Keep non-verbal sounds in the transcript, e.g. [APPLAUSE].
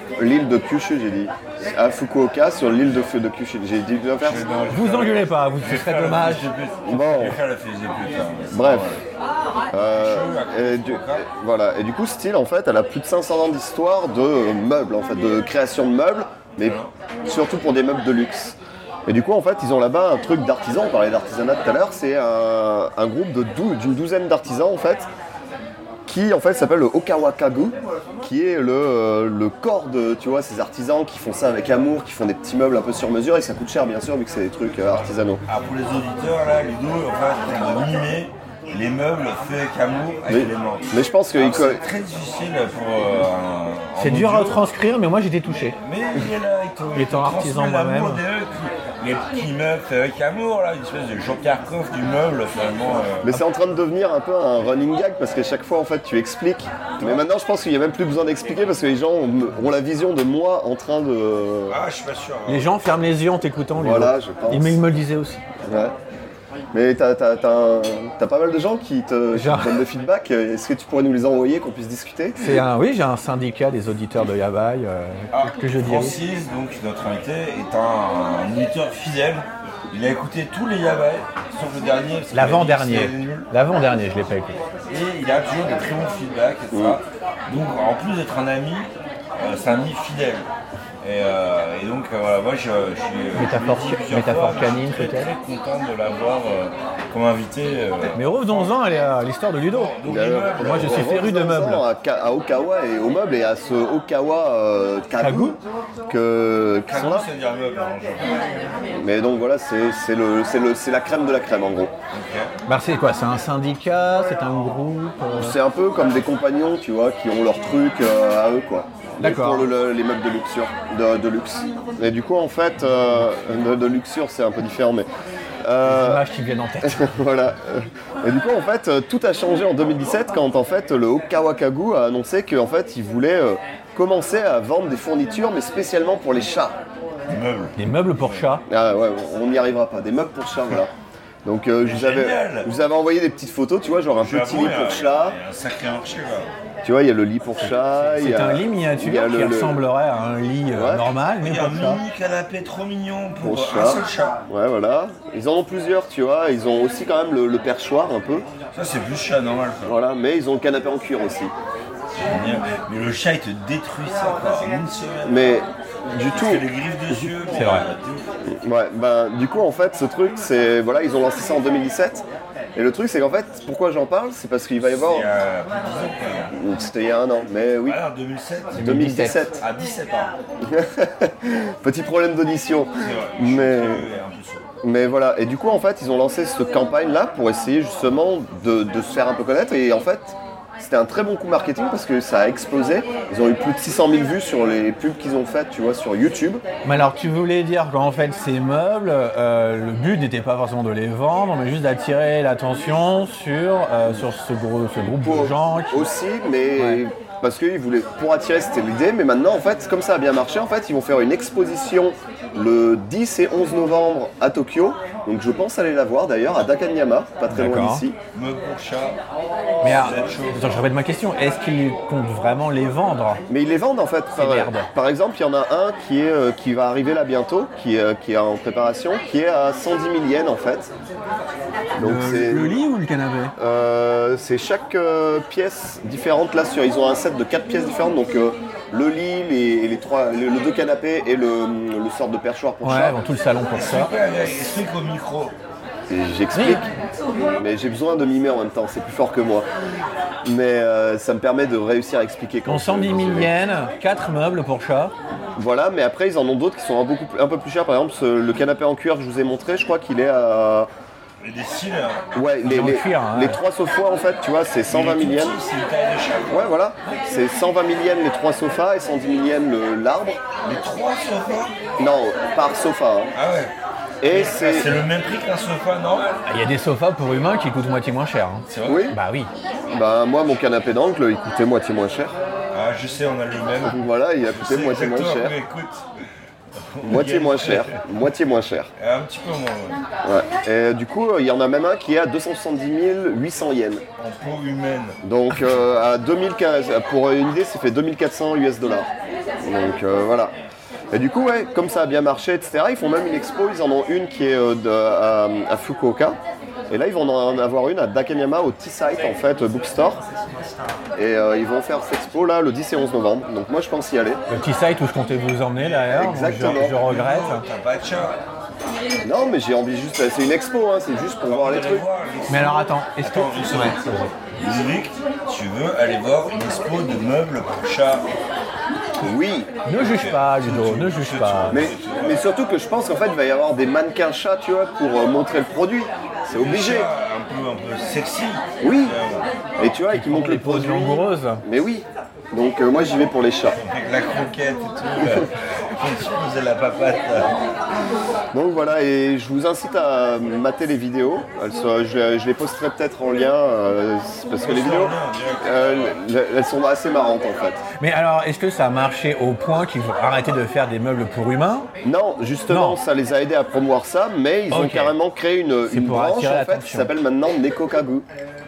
L'île de Kyushu, j'ai dit. À Fukuoka, sur l'île de, Fu- de Kyushu. J'ai dit de faire ça. Vous engueulez pas, vous, ce Je vais serait faire la dommage. fille de pute. Bon. Je vais faire la fille de pute. hein. Bref. Ouais. Euh, et du, et voilà. Et du coup, Style, en fait, elle a plus de 500 ans d'histoire de euh, meubles, en fait, de création de meubles, mais surtout pour des meubles de luxe. Et du coup, en fait, ils ont là-bas un truc d'artisan. On parlait d'artisanat tout à l'heure. C'est un, un groupe de dou- d'une douzaine d'artisans, en fait, qui en fait s'appelle le Okawakagu, qui est le, euh, le corps de tu vois ces artisans qui font ça avec amour, qui font des petits meubles un peu sur mesure et ça coûte cher bien sûr vu que c'est des trucs euh, artisanaux. Ah, pour les auditeurs, là, Ludo est en train de mimer les meubles faits avec amour, avec Mais- les mains. mais je pense que- Alors, C'est très difficile pour. euh, Oh un- C'est en dur à audio. retranscrire, mais moi j'étais touché. Mais il est là, il te- Il est en te transmet artisan l'amour moi-même. des meubles, puis Les petits meubles faits avec amour, là, une espèce de Jean Carcoff du meuble, finalement. euh. Mais c'est en train de devenir un peu un running gag parce qu'à chaque fois en fait tu expliques. Mais maintenant je pense qu'il n'y a même plus besoin d'expliquer parce que les gens ont, ont la vision de moi en train de. Ah, je suis pas sûr. hein. Les gens ferment les yeux en t'écoutant, Ludo. Voilà, je pense. Et mais ils me le disaient aussi. Ouais. Mais t'as t'as- t'as un- t'as pas mal de gens qui te, qui te Genre. donnent le feedback. Est-ce que tu pourrais nous les envoyer qu'on puisse discuter C'est un, oui, j'ai un syndicat des auditeurs de Yabai euh, Ah, que je dirige. Francis, donc notre invité, est un, un auditeur fidèle Il a écouté tous les Yabai, sauf le dernier. parce qu'il a dit que L'avant-dernier. c'était nul. L'avant-dernier, je l'ai pas écouté. Et il a toujours des très bons feedbacks, etc. Donc en plus d'être un ami, euh, c'est un ami fidèle. Et, euh, et donc euh, voilà, moi je, je suis euh, je lui ai Métaphore- dit plusieurs métaphore fois, mais canine, je suis très, peut-être. très content de l'avoir euh, comme invité. euh. Mais revenons-en à la- à l'histoire de Ludo. Donc, Euh, l'immeuble, Moi, je suis féru de revenons-en meubles. À, Ka- à Okawa et aux meubles et à ce Okawa euh, Kagu que, qui sont Kagu, là. ça veut dire meuble en japonais. Mais donc voilà, c'est c'est le, c'est le- c'est la crème de la crème en gros. Bah, c'est quoi C'est un syndicat C'est un groupe euh, C'est un peu comme des compagnons, tu vois, qui ont leur truc euh, à eux, quoi. Mais D'accord. Pour le- le- les meubles de luxure, de, de luxe. Et du coup, en fait, euh, de, de luxure, c'est un peu différent, mais. euh, [LAUGHS] images qui me viennent en tête. voilà. Et du coup, en fait, euh, tout a changé en 2017 quand en fait le Okawakagu a annoncé qu'en fait il voulait euh, commencer à vendre des fournitures, mais spécialement pour les chats. Des meubles pour chat. Ah ouais, on n'y arrivera pas. Des meubles pour chats, voilà. Donc euh, je, vous avais, génial je vous avais envoyé des petites photos, tu vois, genre un petit lit hein. pour chat. Un sacré marché là. Tu vois, il y a le lit pour chat. il y C'est a- un lit il y a miniature le- qui le- ressemblerait à un lit euh, Ouais. normal, mais Il y a un pour chat. mini canapé trop mignon pour, Pour un chat. seul chat. Ouais, voilà. Ils en ont plusieurs, tu vois. Ils ont aussi quand même le, le perchoir un peu. Ça c'est plus chat normal. ça. Voilà, mais ils ont le canapé en cuir aussi. Génial. Mais le chat il te détruit ça quoi, en une semaine. Mais du Parce tout. que les griffes des yeux. C'est vrai. Ouais, ben du coup en fait ce truc c'est voilà ils ont lancé ça en 2017 et le truc c'est qu'en fait pourquoi j'en parle c'est parce qu'il va y avoir Il y a plus de 10 ans, quoi. c'était il y a un an mais oui euh, Voilà, en 2007. 2017 À 17 ans. [LAUGHS] petit problème d'audition C'est vrai. Je suis mais très- un peu sûr. mais voilà et du coup en fait ils ont lancé cette campagne là pour essayer justement de, de se faire un peu connaître et en fait c'était un très bon coup marketing parce que ça a explosé ils ont eu plus de 600 000 vues sur les pubs qu'ils ont faites tu vois sur YouTube Mais alors, tu voulais dire qu'en fait, ces meubles, euh, le but n'était pas forcément de les vendre, mais juste d'attirer l'attention sur, euh, sur ce, gros, ce groupe de gens qui... aussi, mais Ouais. parce qu'ils voulaient pour attirer, c'était l'idée. Mais maintenant, en fait, comme ça a bien marché, en fait, ils vont faire une exposition le 10 et 11 novembre à Tokyo. Donc, je pense aller la voir d'ailleurs à Dakanyama, pas très loin D'accord. d'ici. Meuble pour chat. Mais alors, Cette chose. attends, je répète ma question, est-ce qu'ils comptent vraiment les vendre Mais ils les vendent en fait. Par, merde. par exemple, il y en a un qui, est, euh, qui va arriver là bientôt, qui, est, euh, qui est en préparation, qui est à 110 000 yens en fait. Donc le, c'est- Euh, le lit ou le canapé Euh, c'est chaque euh, pièce différente là sur ils ont un set de quatre pièces différentes donc euh, le lit les, les trois le, le deux canapés et le, le sort de perchoir pour Ouais, chat dans tout le salon pour ça. Ouais, ouais, Explique au micro. Et j'explique mais j'ai besoin de mimer en même temps c'est plus fort que moi mais euh, ça me permet de réussir à expliquer quand Dans 110 000 je- yens, 4 meubles pour chat. voilà mais après ils en ont d'autres qui sont un, beaucoup, plus- un peu plus chers par exemple ce- le canapé en cuir que je vous ai montré je crois qu'il est à Et des cils. hein. ouais les, en les, cuir, hein, les ouais. trois sofas en fait tu vois c'est 120 000 Il est tout yens petit, C'est une taille de chat. quoi. Ouais, voilà. C'est 120 000 yens les trois sofas et 110 000 yens le- l'arbre. Les trois sofas. Non, par sofa. hein. Ah ouais. Et C'est c'est. le même prix qu'un sofa normal. Ah, Il y a des sofas pour humains qui coûtent moitié moins cher. hein. Oui, Bah oui. bah moi mon canapé d'angle il coûtait moitié moins cher. Ah, je sais, on a le même. Donc voilà, il a coûté C'est moitié moins exactement, cher. mais écoute. euh, Moitié moins cher. Moitié moins cher. Un petit peu moins. ouais. Ouais. Et du coup, il y en a même un qui est à 270 800 yens. En peau humaine. Donc euh, à 2015, pour une idée, c'est fait 2400 US dollars. Donc euh, voilà. Et du coup, ouais, comme ça a bien marché, etc., ils font même une expo, ils en ont une qui est euh, de- à, à Fukuoka. Et là, ils vont en avoir une à Dakanyama, au T-Site, en fait, euh, bookstore. Et euh, ils vont faire cette expo, là, le 10 et 11 novembre. Donc moi, je pense y aller. Le petit site où je comptais vous emmener d'ailleurs, donc je- Exactement. je, regrette. Non, T'as pas de chat. Non, mais j'ai envie juste... C'est une expo, hein, c'est juste pour voir les trucs. Mais alors attends, est-ce que... Attends, une seconde. Ouais, vas-y. Eric, tu veux aller voir une expo de meubles pour chat Oui, ne juge pas Ludo, ne juge pas. mais, mais surtout que je pense qu'en fait, il va y avoir des mannequins chats, tu vois, pour euh, montrer le produit. C'est obligé. Un peu, un peu sexy. Oui. Et tu vois, et qui montre les Les poses produits. langoureuses. Mais oui. Donc euh, moi j'y vais pour les chats. Avec la croquette et tout. [LAUGHS] là. Quand tu poses la papate. là. Donc voilà, et je vous incite à mater les vidéos. Elles sont- je, je les posterai peut-être en lien euh, parce que les vidéos, euh, elles- elles sont assez marrantes en fait. Mais alors, est-ce que ça a marché au point qu'ils vont arrêter de faire des meubles pour humains Non, justement, Non. ça les a aidés à promouvoir ça, mais ils ont Ok. carrément créé une, C'est une pour branche attirer en fait, qui l'attention. s'appelle maintenant Neko Kagu,